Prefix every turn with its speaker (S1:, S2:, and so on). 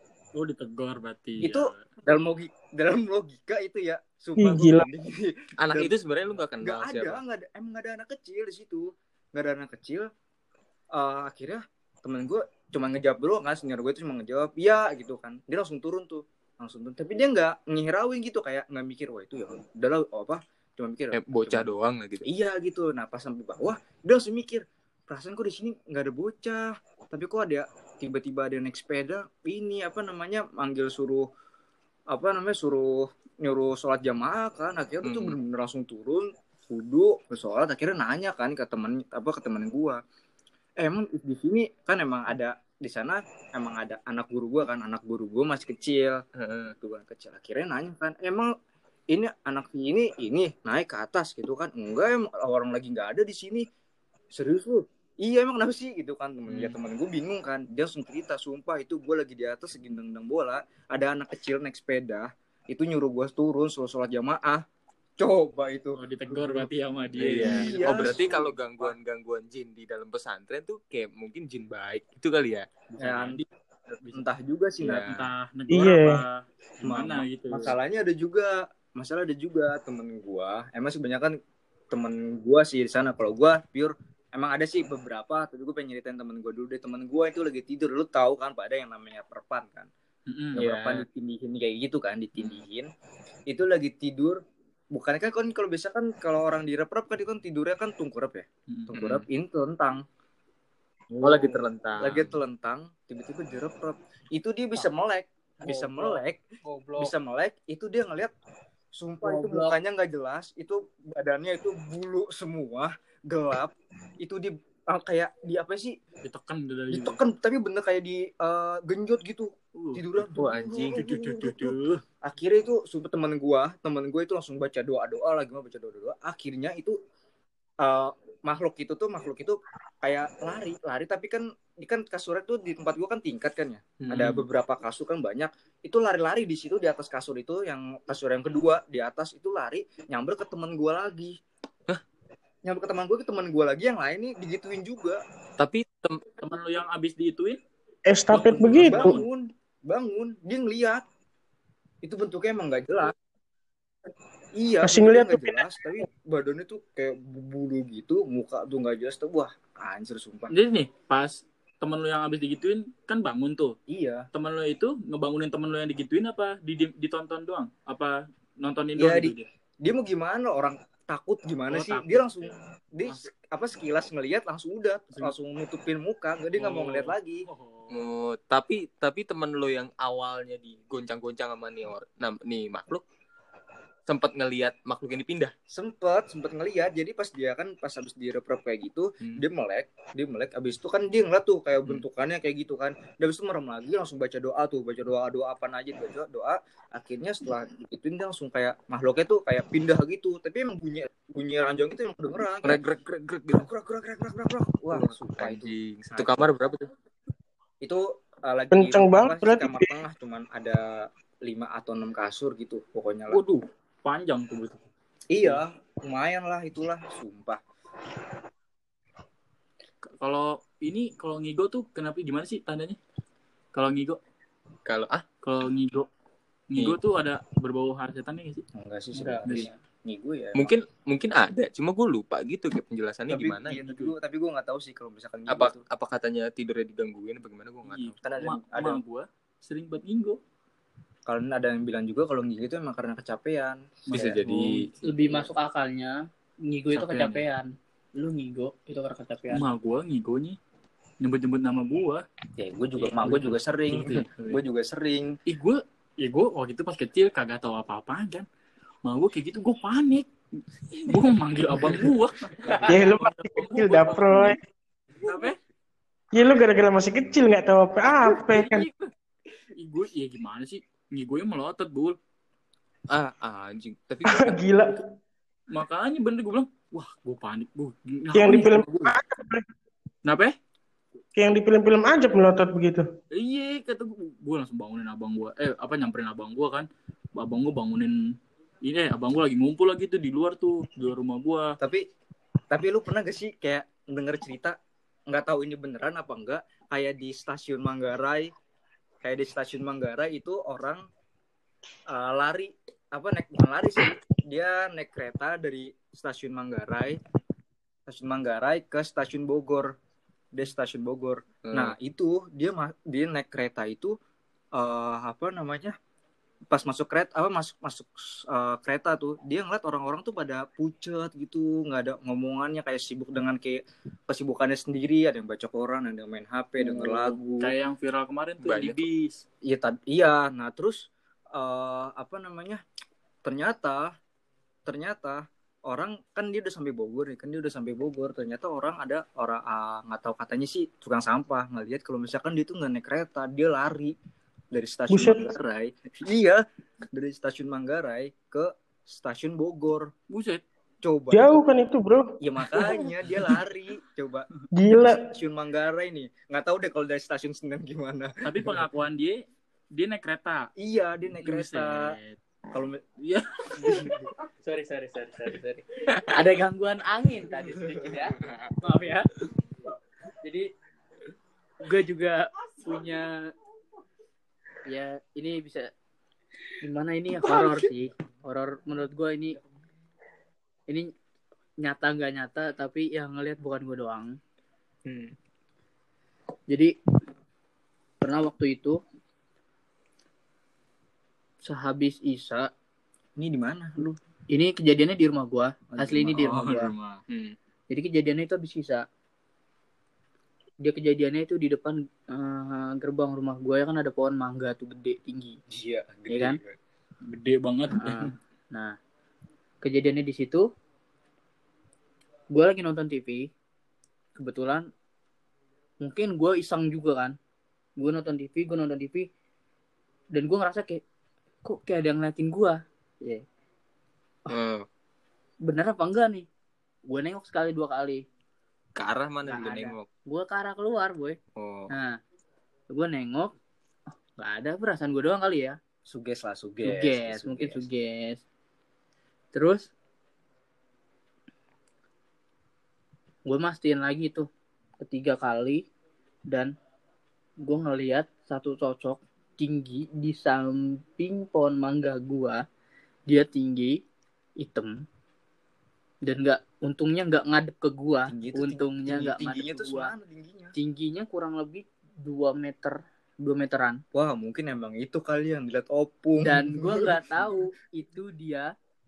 S1: lu ditegur berarti
S2: Itu
S1: ya.
S2: dalam logika dalam logika itu ya sumpah
S3: gila.
S4: Anak
S2: Dan-
S4: itu sebenarnya lu gak kenal
S2: nggak ada
S4: siapa.
S2: nggak ada emang nggak ada anak kecil di situ nggak ada anak kecil Eh, akhirnya temen gue cuma ngejawab dulu kan senior gue itu cuma ngejawab iya gitu kan. Dia langsung turun tuh langsung turun. Tapi dia nggak ngihirauin gitu kayak nggak mikir wah itu ya udah lah oh, apa? Cuma mikir
S4: Eh, bocah
S2: cuma-
S4: doang lah gitu.
S2: iya gitu. Nah pas sampai bawah dia langsung mikir perasaan kok di sini nggak ada bocah? Tapi kok ada tiba-tiba ada naik sepeda? Ini apa namanya manggil suruh apa namanya suruh nyuruh sholat jamaah kan? Akhirnya tuh
S4: Hmm.
S2: bener-bener langsung turun kudu ke sholat akhirnya nanya kan ke temen apa ke temen gua emang di sini kan emang ada di sana emang ada anak guru gua kan anak guru gua masih kecil. Tuh kan kecil akhirnya nanya kan emang ini anak ini ini naik ke atas gitu kan? Enggak emang orang lagi nggak ada di sini. Serius lu? Iya emang kenapa sih? Gitu kan temen ya
S1: Hmm.
S2: temen gue bingung kan. Dia langsung cerita sumpah itu gue lagi di atas lagi nendang bola ada anak kecil naik sepeda itu nyuruh gue turun sholat sholat jamaah coba itu
S1: Oh, ditegur berarti sama dia.
S4: Iya.
S2: Iya,
S4: oh berarti kalau gangguan-gangguan jin di dalam pesantren tuh kayak mungkin jin baik itu kali ya.
S1: Bisa
S2: Ya.
S1: Bisa
S2: entah juga sih nggak
S1: entah negara
S3: Iya.
S1: apa gimana
S2: Ma-
S1: gitu.
S2: masalahnya ada juga masalah ada juga temen gua emang sebenarnya kan temen gua sih di sana kalau gua pure emang ada sih beberapa tapi gue pengen nyeritain temen gua dulu deh temen gua itu lagi tidur lu tahu kan pada yang namanya perpan kan
S1: Mm-mm.
S4: Iya.
S2: perpan ditindihin kayak gitu kan ditindihin itu lagi tidur bukan kan kan kalau biasa kan kalau orang direp-rep kan dia kan tidurnya kan tungkurap ya? Tungkurap ini telentang.
S4: Oh lagi terlentang.
S2: lagi telentang tiba-tiba direp-rep. Itu dia bisa melek bisa melek
S5: Goblok.
S2: bisa melek itu dia ngeliat sumpah itu
S5: Goblok.
S2: mukanya nggak jelas itu badannya itu bulu semua gelap. Itu di ah, kayak di apa sih?
S1: Ditekan
S2: ditekan tapi bener kayak di eh, genjot gitu
S1: Uh,
S2: tidurnya
S4: Wah, anjing.
S1: duh, duh, duh, duh.
S2: akhirnya itu sumpah teman gua teman gua itu langsung baca doa doa lagi mau baca doa doa akhirnya itu eh, makhluk itu tuh makhluk itu kayak lari lari. Tapi kan ini kan kasurnya tuh di tempat gua kan tingkat kan ya.
S1: Hmm.
S2: ada beberapa kasur kan banyak. Itu lari-lari di situ di atas kasur itu yang kasur yang kedua di atas itu lari nyamber ke teman gua lagi. Nyamber ke teman gua ke teman gua lagi yang lain nih digituin juga.
S4: Tapi tem
S1: teman lu yang abis diituin?
S3: Estafet
S1: Bangun,
S3: begitu.
S2: bangun bangun dia ngeliat. Itu bentuknya emang nggak jelas. Iya
S3: Masih ngeliat
S2: nggak
S3: tuh,
S2: jelas tapi badannya tuh kayak bulu gitu muka tuh nggak jelas tuh wah anjir sumpah.
S1: Jadi nih pas temen lu yang abis digituin kan bangun tuh.
S2: Iya.
S1: Temen lu itu ngebangunin temen lu yang digituin apa? Di, di- ditonton doang? Apa nontonin
S2: Iya,
S1: doang
S2: di-
S1: gitu dia?
S2: dia mau gimana? Orang takut gimana
S1: Oh,
S2: sih?
S1: takut.
S2: dia langsung dia apa sekilas ngelihat langsung udah langsung nutupin muka nggak dia nggak mau
S1: Oh.
S2: ngeliat lagi.
S1: Oh.
S4: Oh, tapi tapi temen lo yang awalnya digoncang-goncang sama nih or, nah, nih makhluk sempat ngelihat makhluk ini pindah.
S2: sempet sempet ngelihat jadi pas dia kan pas habis direp-rep kayak gitu
S4: Hmm.
S2: dia melek dia melek abis itu kan dia ngeliat tuh kayak
S4: Hmm.
S2: bentukannya kayak gitu kan dan abis itu merem lagi langsung baca doa tuh baca doa doa apa aja baca doa akhirnya setelah itu dia langsung kayak makhluknya tuh kayak pindah gitu tapi emang bunyi bunyi ranjang itu emang kedengeran
S4: Grek grek grek grek gitu.
S2: gerak gerak gerak gerak gerak wah sumpah itu.
S4: Satu kamar berapa tuh?
S2: Itu uh, lagi
S3: Kenceng banget
S2: di
S3: berarti.
S2: kamar tengah cuman ada lima atau enam kasur gitu pokoknya lah
S1: Waduh, panjang tuh betul.
S2: iya lumayan lah itulah sumpah
S1: Kalau ini kalau ngigo tuh kenapa gimana sih tandanya? Kalau ngigo,
S4: Kalau ah
S1: kalau ngigo, ngigo tuh ada berbau hal setan nggak sih?
S2: enggak sih
S5: Enggak.
S2: Nih gue ya
S4: mungkin mungkin ada, cuma gue lupa gitu kayak penjelasannya
S2: tapi
S4: gimana.
S2: iya,
S4: gitu.
S2: tapi gue tapi gue nggak tahu sih kalau misalkan gitu
S4: Apa apa katanya tidurnya digangguin apa gimana gue nggak
S1: Iya.
S4: tahu.
S2: Kan ada-
S1: Ma-
S2: ada-
S1: ma gua sering buat ngigo.
S2: kalau ada yang bilang juga kalau gigi itu emang karena kecapean
S4: Bisa
S2: Kayak,
S4: jadi
S5: Lebih masuk akalnya ngigo itu
S1: Kecapean.
S5: kecapean. Lu ngigo itu karena kecapean.
S1: Ma gua ngigonya nyebut-nyebut nama gua.
S2: ya gue juga
S1: Iya,
S2: mak gue juga sering gue juga sering
S1: Ih gua, ya gua waktu itu pas kecil kagak tahu apa-apaan kan. Ma gua kayak gitu gua panik. Gua mau manggil abang gua.
S3: Ya lu masih kecil dah, Proy.
S1: Apa?
S3: Ya lu gara-gara masih kecil nggak tahu apa-apa kan.
S1: Ih gua, ya gimana sih? Ngigonya melotot, Bul.
S4: ah anjing. Tapi
S3: Gila.
S1: Makanya bener gue bilang, wah gue panik. Gua,
S3: Yang di film
S1: Kenapa? ya?
S3: kayak yang di film-film aja melotot begitu.
S1: Iya, kata gue, gue langsung bangunin abang gue. Eh, apa nyamperin abang gue kan? Abang gue bangunin ini, eh, abang gue lagi ngumpul lagi tuh di luar tuh, di luar rumah gue.
S2: tapi tapi lu pernah gak sih kayak denger cerita nggak tahu ini beneran apa enggak kayak di stasiun Manggarai kayak di stasiun Manggarai itu orang uh, lari apa naik bukan lari sih dia naik kereta dari stasiun Manggarai stasiun Manggarai ke stasiun Bogor dia stasiun Bogor
S4: Hmm.
S2: Nah itu dia dia naik kereta itu eh apa namanya pas masuk kereta apa masuk masuk eh, kereta tuh dia ngeliat orang-orang tuh pada pucet gitu nggak ada ngomongannya kayak sibuk dengan kayak kesibukannya sendiri ada yang baca koran ada yang main HP denger lagu
S1: Kayak yang viral kemarin tuh
S4: Banyak.
S1: di bis.
S2: iya tad- iya nah terus eh apa namanya ternyata ternyata orang kan dia udah sampai Bogor nih kan dia udah sampai Bogor ternyata orang ada orang ah, nggak tahu katanya sih tukang sampah ngelihat kalau misalkan dia tuh nggak naik kereta dia lari dari stasiun
S3: Buset.
S2: Manggarai iya dari stasiun Manggarai ke stasiun Bogor
S1: Buset.
S2: coba
S3: Jauh kan itu bro.
S2: ya makanya dia lari coba
S3: Gila.
S2: stasiun Manggarai nih nggak tahu deh kalau dari stasiun Senen gimana
S1: Tapi pengakuan dia dia naik kereta.
S2: iya dia naik kereta
S1: Buset.
S2: kalau mi-
S1: Iya.
S5: Sorry, sorry, sorry, sorry, sorry. Ada gangguan angin tadi sedikit ya. Maaf ya. Jadi gue juga punya ya ini bisa gimana ini ya horor sih. Horor menurut gue ini ini nyata nggak nyata tapi yang ngelihat bukan gue doang.
S2: Hmm.
S5: Jadi pernah waktu itu sehabis Isa
S2: ini di mana lu
S5: ini kejadiannya di rumah gua asli ini di rumah
S1: Oh, rumah.
S2: Hmm.
S5: jadi kejadiannya itu habis Isa dia kejadiannya itu di depan eh, gerbang rumah gua. Ya kan ada pohon mangga tuh gede tinggi.
S2: Iya
S5: Iya kan?
S1: Gede banget.
S5: Nah, nah kejadiannya di situ. Gua lagi nonton TV kebetulan mungkin gua iseng juga kan. Gua nonton TV gua nonton TV dan gua ngerasa kayak kok kayak ada yang ngeliatin gua? Ya
S4: Oh,
S5: bener apa enggak nih? Gue nengok sekali dua kali
S4: ke arah mana
S5: Nggak
S4: lu
S5: ada.
S4: nengok?
S5: gue ke arah keluar boy.
S4: Oh,
S5: nah gue nengok. Oh, nggak ada. Perasaan gue doang kali ya.
S2: Suges lah suges
S5: suges mungkin suges. Terus gue mastiin lagi tuh ketiga kali dan gue ngeliat satu cocok tinggi di samping pohon mangga gua. Dia tinggi hitam dan nggak untungnya nggak ngadep ke gua.
S2: Tinggi
S5: untungnya nggak
S2: tingginya
S5: ngadep
S2: tuh
S5: ke gua.
S2: semana tingginya?
S5: Tingginya kurang lebih 2 meter 2 meteran.
S2: Wah mungkin emang itu kali yang dilihat opung.
S5: Dan gue nggak tahu itu dia